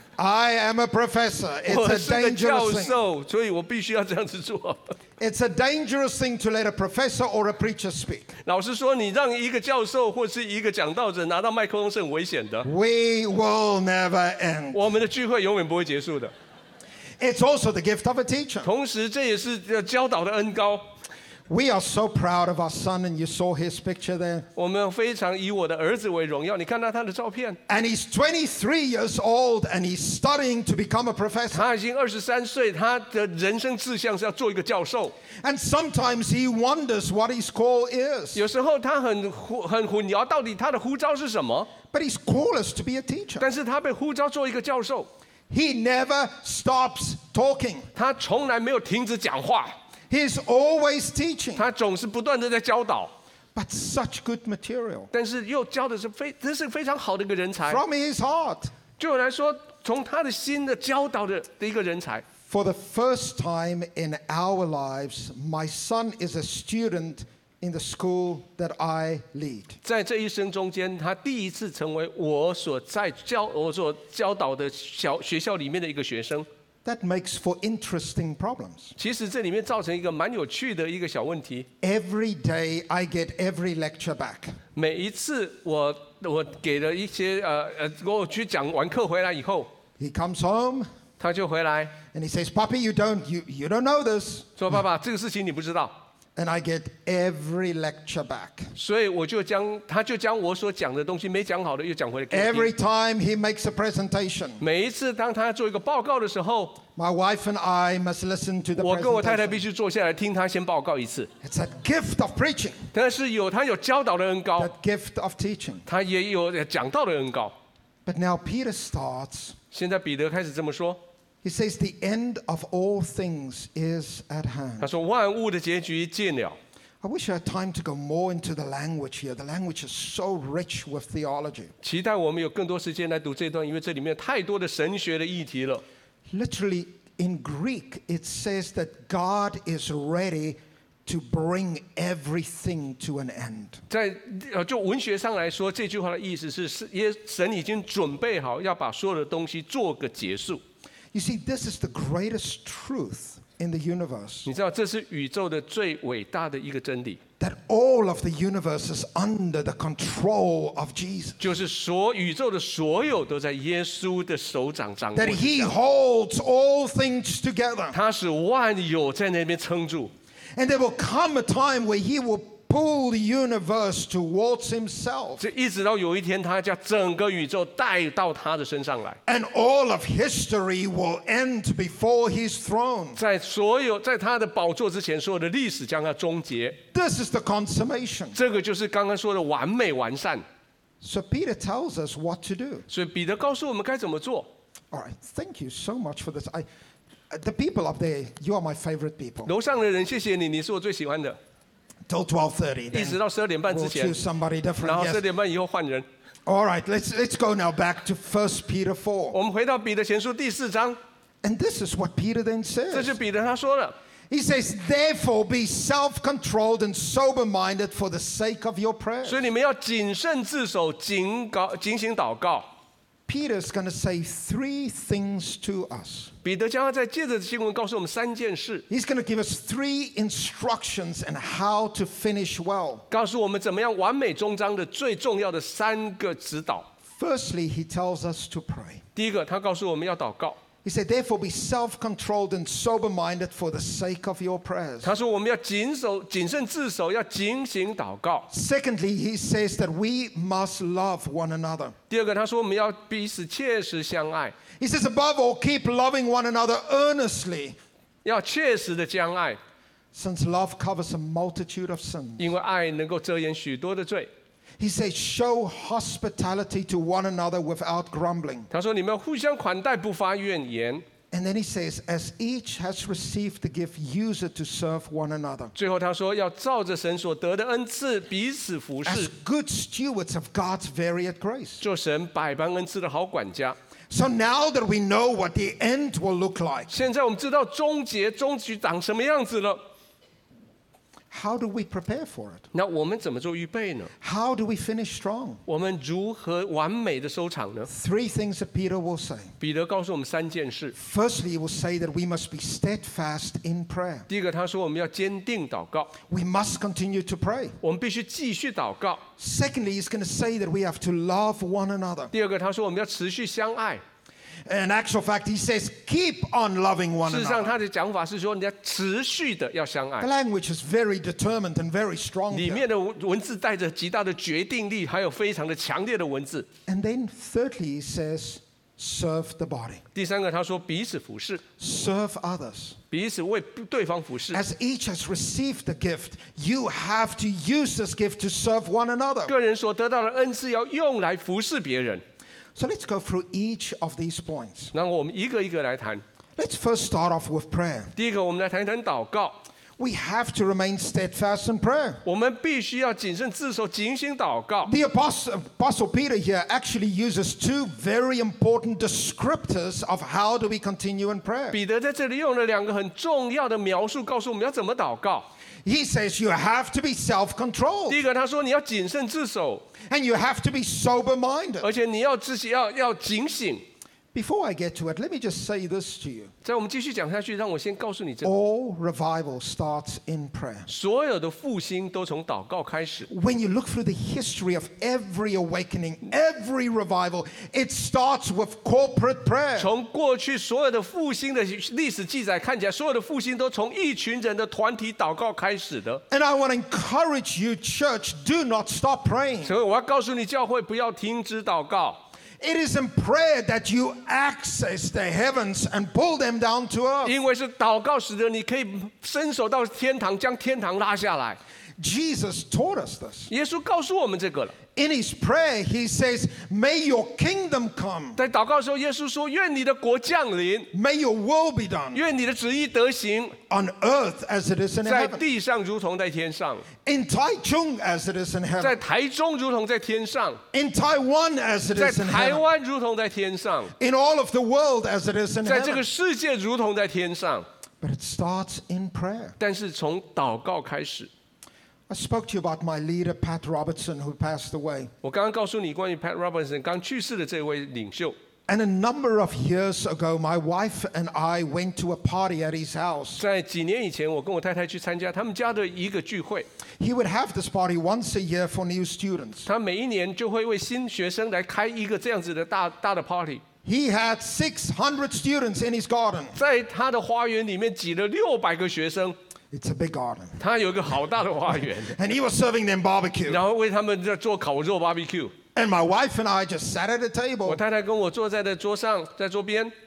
I am a professor. 我 It's 是 a 个教 dangerous thing. 授，所以我必须要这样子做。 It's a dangerous thing to let a professor or a preacher speak. 老实说，你让一个教授或是一个讲道者拿到麦克风是很危险的。 We will never end. 我们的聚会永远不会结束的。 It's also the gift of a teacher. 同时，这也是呃教导的恩高。 We are so proud of our son, and you saw his picture there. 我们非常以我的儿子为荣耀。你看到他的照片， And he's 23 years old, and he's studying to become a professor. 他已经二十三岁，他的人生志向是要做一个教授。 And sometimes he wonders what his call is. 有时候他很混很混淆，到底他的呼召是什么？ But his call is to be a teacher. 但是他被呼召做一个教授， He never stops talking, 他从来没有停止讲话， he's always teaching. 他总是不断的在教导， But such good material 但是又教的是非，这是非常好的一个人才。 from his heart. 对我来说，从他的心的教导的的一个人才。 For the first time in our lives, my son is a student in the school that I lead. 在这一生中间，他第一次成为我所在教我所教导的小学校里面的一个学生。 That makes for interesting problems. 其实这里面造成一个蛮有趣的一个小问题。 Every day I get every lecture back. 每一次我我给了一些呃呃，我去讲完课回来以后， He comes home 他就回来 and he says, Papi, you don't, you, you don't know this. 说：“爸爸，这个事情你不知道。 And I get every lecture back. ”所以我就将他就将我所讲的东西没讲好的又讲回来给我听 Every time he makes a presentation, 每一次当他做一个报告的时候， my wife and I must listen to the 我跟我太太 presentation. 必须坐下来听他先报告一次。 It's that gift of preaching, 但是有他有教导的恩高， that gift of teaching. 他也有讲道的恩高。 But now Peter starts 现在彼得开始这么说， He says, The end of all things is at 他 hand. 说：“万物的结局近了。 I wish I had time to go more into the language here. The language is so rich with theology. 期待我们有更多时间来读这段，因为这里面太多的神学的议题了。 Literally, in Greek, it says that God is ready to bring everything to an end. 在呃，就文学上来说，这句话的意思是，是耶神已经准备好要把所有的东西做个结束。 You see, this is the greatest truth in the universe 你知道，这是宇宙的最伟大的一个真理， that all of the universe is under the control of Jesus, 就是所宇宙的所有都在耶稣的手掌掌握 that 之 He 下， holds all things together. 他使万有在那边撑住。 And there will come a time where he will pull the universe towards himself 这一直到有一天，他将整个宇宙带到他的身上来， and all of history will end before his throne 在所有在他的宝座之前，所有的历史将要终结。 this is the consummation 这个就是刚刚说的完美完善。 so peter tells us what to do 所以彼得告诉我们该怎么做。 all right thank you so much for this i the people up there you are my favorite people 楼上的人，谢谢你，你是我最喜欢的。 till 12.30一直 then 到十二点半之 we'll 前 choose，somebody 然 different 后十二 yes. 点半以后换人。 all right let's let's go now back to 1 peter 4我们回到彼得前书第四章， and this is what peter then 这 says 是彼得他说了。 He says, therefore, be self controlled and sober minded for the sake of your prayers. 所以你们要谨慎自守，警告、警醒祷告。 Peter's going to say three things to us. 彼得将要在借着经文告诉我们三件事， He's going to give us three instructions and how to finish well. 告诉我们怎么样完美终章的最重要的三个指导。 Firstly, he tells us to pray. 第一个，他告诉我们要祷告。 He said, therefore, be self controlled and sober minded for the sake of your prayers. 他说我们要谨守、谨慎自守，要警醒祷告。 Secondly, he says that we must love one another. 第二个，他说我们要彼此切实相爱， He says, above all, keep loving one another earnestly, 要切实的相爱， since love covers a multitude of sins. 因为爱能够遮掩许多的罪。 He says, show hospitality to one another without grumbling. 他说你们要互相款待，不发怨言。 And then he says, as each has received the gift, use it to serve one another. 最后他说要照着神所得的恩赐彼此服 As 侍， good stewards of God's varied grace. 做神百般恩赐的好管家。 So now that we know what the end will look like, 现在我们知道终结终局长什么样子了， how do we prepare for it? 那我们怎么做预备呢？ How do we finish strong? 我们如何完美的收场呢？ Three things that Peter will say. 彼得告诉我们三件事。 Firstly, he will say that we must be steadfast in prayer. 第一个，他说我们要坚定祷告， We must continue to pray. 我们必须继续祷告。 Secondly, he's going to say that we have to love one another. 第二个，他说我们要持续相爱。 In actual fact, he says, keep on loving one 事实上， another. 他的讲法是说，你要持续的要相 The 爱。 language is very determined and very strong. 里 here. 面的文文字带着极大的决定力，还有非常的强烈的文字。 And then, thirdly, he says, serve the body, 第三个，他说彼此服侍， serve others. 彼此为对方服侍。 As each has received the gift, you have to use this gift to serve one another. 个人所得到的恩赐要用来服侍别人。 So let's go through each of these points. 那我们一个一个来谈。 Let's first start off with prayer. 第一个，我们来谈一谈祷告。 We have to remain steadfast in prayer. 我们必须要谨慎自守，警醒祷告。 The apostle, apostle Peter here actually uses two very important descriptors of how do we continue in prayer. 彼得在这里用了两个很重要的描述，告诉我们要怎么祷告。 He says you have to be self 第 controlled 一个，他说你要谨慎自守， and you have to be sober minded. 而且你要自己要要警醒。 Before I get to it, let me just say this to you 在我们继续讲下去，让我先告诉你这， all revival starts in prayer. 所有的复兴都从祷告开始。 When you look through the history of every awakening, every revival, it starts with corporate prayer. 从过去所有的复兴的历史记载看起来，所有的复兴都从一群人的团体祷告开始的。 And I want to encourage you, church, do not stop praying. 所以我要告诉你，教会不要停止祷告， It is in prayer that you access the heavens and pull them down to earth. 因为是祷告使得你可以伸手到天堂，将天堂拉下来。 Jesus taught us this. 耶稣告诉我们这个了。 In his prayer, he says, May your kingdom come, 在祷告的时候，耶稣说：“愿你的国降临， may your will be done 愿你的旨意得行， on earth as it is in 在 heaven, 地上如同在天上， in Taichung as it is in 在 heaven, 台中如同在天上， in Taiwan as it 在 is in 台 heaven, 湾如同在天上， in all of the world as it is in 在这个 heaven. 世界如同在天上。 But it starts in prayer. ”但是从祷告开始， I spoke to you about my leader, Pat Robertson, who passed away. 我刚刚告诉你关于 Pat Robertson 刚去世的这位领袖。 And a number of years ago, my wife and I went to a party at his house. 在几年以前，我跟我太太去参加他们家的一个聚会， He would have this party once a year for new students. 他每一年就会为新学生来开一个这样子的大大的 party， He had 600 students in his garden. 在他的花园里面挤了六百个学生， It's a big garden. 他有一个好大的花园， And he was serving them barbecue. 然后为他们在做烤肉 barbecue。 And my wife and I just sat at a 我 table. 太太跟我坐在的桌上，在桌边，